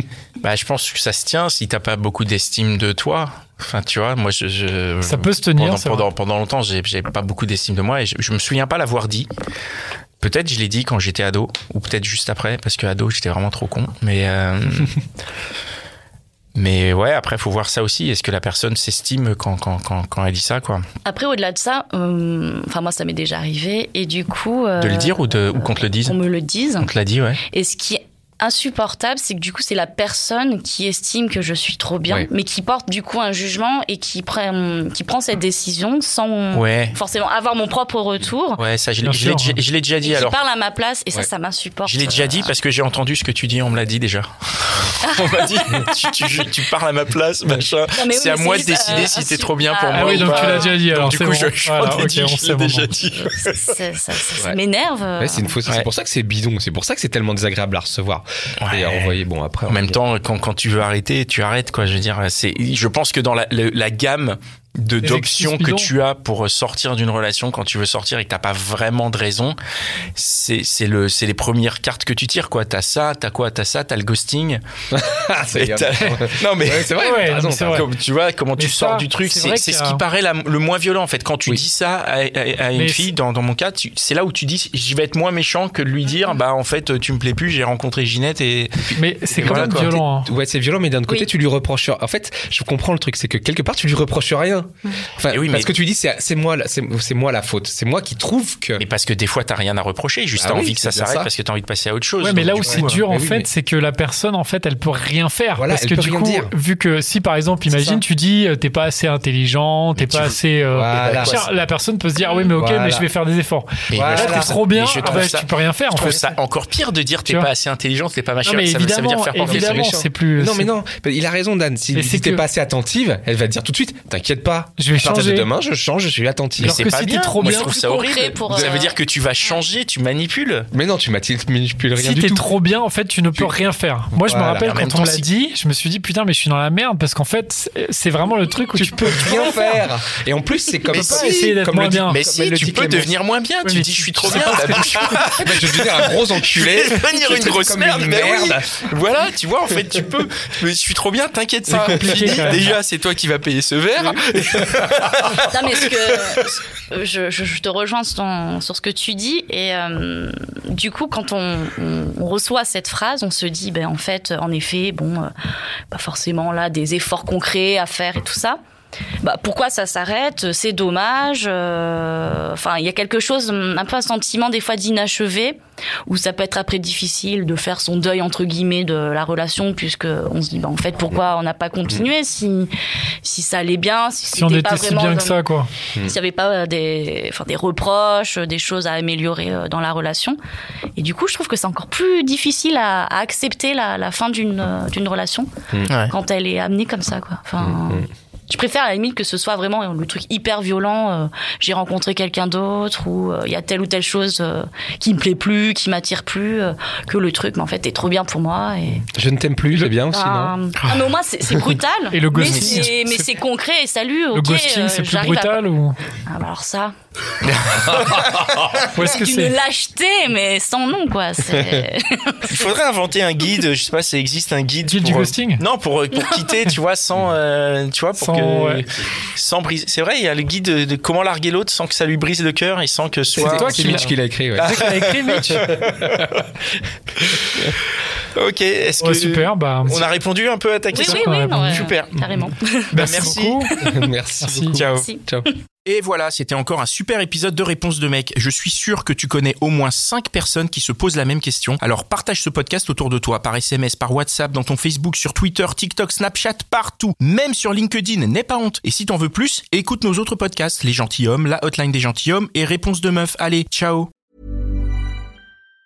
Bah, je pense que ça se tient si t'as pas beaucoup d'estime de toi. Enfin, tu vois, moi, je. je- Ça peut se tenir, Pendant, c'est vrai. pendant, pendant longtemps, j'ai j'ai pas beaucoup d'estime de moi et je, je me souviens pas l'avoir dit. Peut-être je l'ai dit quand j'étais ado, ou peut-être juste après, parce que ado, j'étais vraiment trop con. Mais. euh, Mais ouais, après, faut voir ça aussi. Est-ce que la personne s'estime quand, quand, quand, quand elle dit ça, quoi Après, au-delà de ça, euh, enfin, moi, ça m'est déjà arrivé. Et du coup. euh, De le dire ou, de, ou qu'on te le dise Qu'on me le dise. On te l'a dit, ouais. Et ce qui est insupportable, c'est que du coup, c'est la personne qui estime que je suis trop bien, Ouais. mais qui porte du coup un jugement et qui prend, qui prend cette décision sans Ouais. forcément avoir mon propre retour. Ouais, ça, je l'ai Bien je l'ai sûr, hein. déjà- je l'ai déjà et dit qui alors. parle à ma place et ça, Ouais. ça m'insupporte. Je l'ai déjà dit parce que j'ai entendu ce que tu dis, on me l'a dit déjà. on m'a dit, tu, tu- tu parles à ma place, machin. Non, mais oui, c'est à mais moi de c'est juste, décider euh, si t'es insu- trop bien pour Ah moi. Ah oui, ou donc pas. tu l'as déjà dit, Donc, alors du c'est coup, bon. je, je Voilà, m'en ai ok, dit, on je sait l'ai maintenant. déjà dit. Ça, ça- ça- ça Ouais. m'énerve. Ouais, c'est une fausse. Ouais. C'est pour ça que c'est bidon. C'est pour ça que c'est tellement désagréable à recevoir. Ouais. Et à envoyer. Bon, après. En même temps, quand, quand tu veux arrêter, tu arrêtes, quoi. Je veux dire, c'est, je pense que dans la, le- la gamme de, Les d'options excuses que bidons. tu as pour sortir d'une relation quand tu veux sortir et que t'as pas vraiment de raison, c'est, c'est le, c'est les premières cartes que tu tires, quoi. T'as ça, t'as quoi, t'as ça, t'as le ghosting. Ah, c'est Et bien. t'as- non, mais. Ouais, c'est vrai, Ouais, t'as non, raison, c'est t'as vrai. raison. Comme tu vois, comment Mais tu sors ça, du truc, c'est c'est vrai c'est qu'il y ce a qui un- paraît la- le moins violent en fait. Quand tu Oui. dis ça à, à- à une Mais fille, c'est- dans, dans mon cas, tu- c'est là où tu dis je vais être moins méchant que de lui dire bah en fait tu me plais plus, j'ai rencontré Ginette et Mais c'est quand voilà, même quoi. violent. hein. Ouais, c'est violent, mais d'un autre côté, Oui. tu lui reproches. En fait, je comprends le truc, c'est que quelque part, tu lui reproches rien. Enfin, Et oui, parce mais- que tu dis, c'est c'est moi, la- c'est c'est moi la faute. C'est moi qui trouve que. mais parce que des fois t'as rien à reprocher, juste Bah t'as oui, envie que ça c'est bien s'arrête ça. parce que t'as envie de passer à autre chose. Ouais, mais Donc, là du où coup, c'est euh, dur, mais en oui, fait, mais- c'est que la personne, en fait, elle peut rien faire. Voilà, parce elle que peut du rien coup, dire. vu que si par exemple, ça. imagine, tu dis, euh, t'es pas assez intelligent, t'es tu pas veux- assez. euh, Voilà. tiens, la personne peut se dire, ah oui, mais ok, Voilà. mais je vais faire des efforts. mais Voilà, moi, je Là, trouve t'es ça- trop bien, mais je ah trouve bah, ça- tu peux rien faire, je en trouve fait. ça encore pire de dire t'es Tu pas vois. assez intelligent, t'es pas machin. Non, mais ça, veut- ça veut dire évidemment, faire confiance. évidemment, méchant. c'est plus. Non, mais c'est- non, mais il a raison, Dan. Si Mais si c'est t'es que- pas assez attentive, elle va te dire tout de suite, t'inquiète pas, pas. Je vais À partir changer. de demain, je change, je suis attentif. Mais Alors c'est que pas c'était bien. trop Moi, bien. Je trouve ça Concret horrible. pour, ça euh, veut dire que tu vas changer, tu manipules. Mais non, tu manipules rien si du t'es tout. trop bien, en fait, tu ne peux Tu- rien faire. Moi, je me Voilà. rappelle En même quand temps, on l'a si- dit, je me suis dit putain, mais je suis dans la merde parce qu'en fait, c'est- c'est vraiment le truc où tu, peux rien faire. Et en plus, c'est comme Mais ça. si, essayer d'être comme moins le dit- bien. Mais comme si, elle le tu dit, peux Clémence. devenir moins bien. Oui, Tu mais dis, je tu- suis tu trop sais bien. pas ce bah, bouge- Eh ben, Je vais devenir un gros enculé. Je vais devenir Je vais une grosse comme merde, une mais oui. merde. Voilà, tu vois, en fait, tu peux. Je suis trop bien, t'inquiète pas. compliqué, Puis, quand même. Déjà, c'est toi qui vas payer ce verre. Non, mais ce que je, je- je te rejoins sur, ton- sur ce que tu dis et euh, du coup quand on, on- on reçoit cette phrase, on se dit ben en fait en effet bon euh, pas forcément là des efforts concrets à faire et tout ça. Bah, pourquoi ça s'arrête C'est dommage. euh, Enfin, il y a quelque chose, un peu un sentiment des fois d'inachevé, où ça peut être après difficile de faire son deuil entre guillemets de la relation, puisque on se dit, bah, en fait, pourquoi on n'a pas continué si si ça allait bien, si, si on c'était était pas si vraiment bien dans- que ça, quoi. s'il n'y avait pas euh, des, enfin, des reproches, euh, des choses à améliorer euh, dans la relation. Et du coup, je trouve que c'est encore plus difficile à, à accepter la, la fin d'une euh, d'une relation Ouais. quand elle est amenée comme ça. Quoi. Enfin, Je préfère à la limite que ce soit vraiment euh, le truc hyper violent, euh, j'ai rencontré quelqu'un d'autre, ou euh, il y a telle ou telle chose euh, qui me plaît plus, qui m'attire plus, euh, que le truc, mais en fait, t'es trop bien pour moi. Et... Je ne t'aime plus, c'est bien aussi, non Enfin, ah, mais au moins, c'est c'est brutal, Et le mais ghosting, c'est- mais c'est- c'est concret, et salut, le ok, ghosting, euh, c'est plus j'arrive à- brutal ou, Ah, bah alors ça... ou est-ce que Une c'est lâcheté, mais sans nom, quoi. C'est- Il faudrait inventer un guide. Je sais pas, ça existe un guide. Guide du pour, euh, ghosting Non, pour, euh, pour quitter, tu vois, sans. euh, tu vois, pour Sans, que. ouais. Sans briser. C'est vrai, il y a le guide de, de comment larguer l'autre sans que ça lui brise le cœur et sans que ce soit. C'est toi qui C'est Mitch l'as- qui l'a écrit, ouais. C'est ça qu'il a écrit, Mitch Ok, est-ce Ouais, que. super, bah, On a répondu un peu à ta Oui, question oui, oui, non, ouais, Super. Carrément. Bah, merci, merci. beaucoup. Merci. Merci. beaucoup. Ciao. Si. Ciao. Et voilà, c'était encore un super épisode de Réponse de mec. Je suis sûr que tu connais au moins 5 personnes qui se posent la même question. Alors partage ce podcast autour de toi, par SMS, par WhatsApp, dans ton Facebook, sur Twitter, TikTok, Snapchat, partout. Même sur LinkedIn, n'aie pas honte. Et si t'en veux plus, écoute nos autres podcasts, Les Gentilhommes, La Hotline des Gentilhommes et Réponse de meuf. Allez, ciao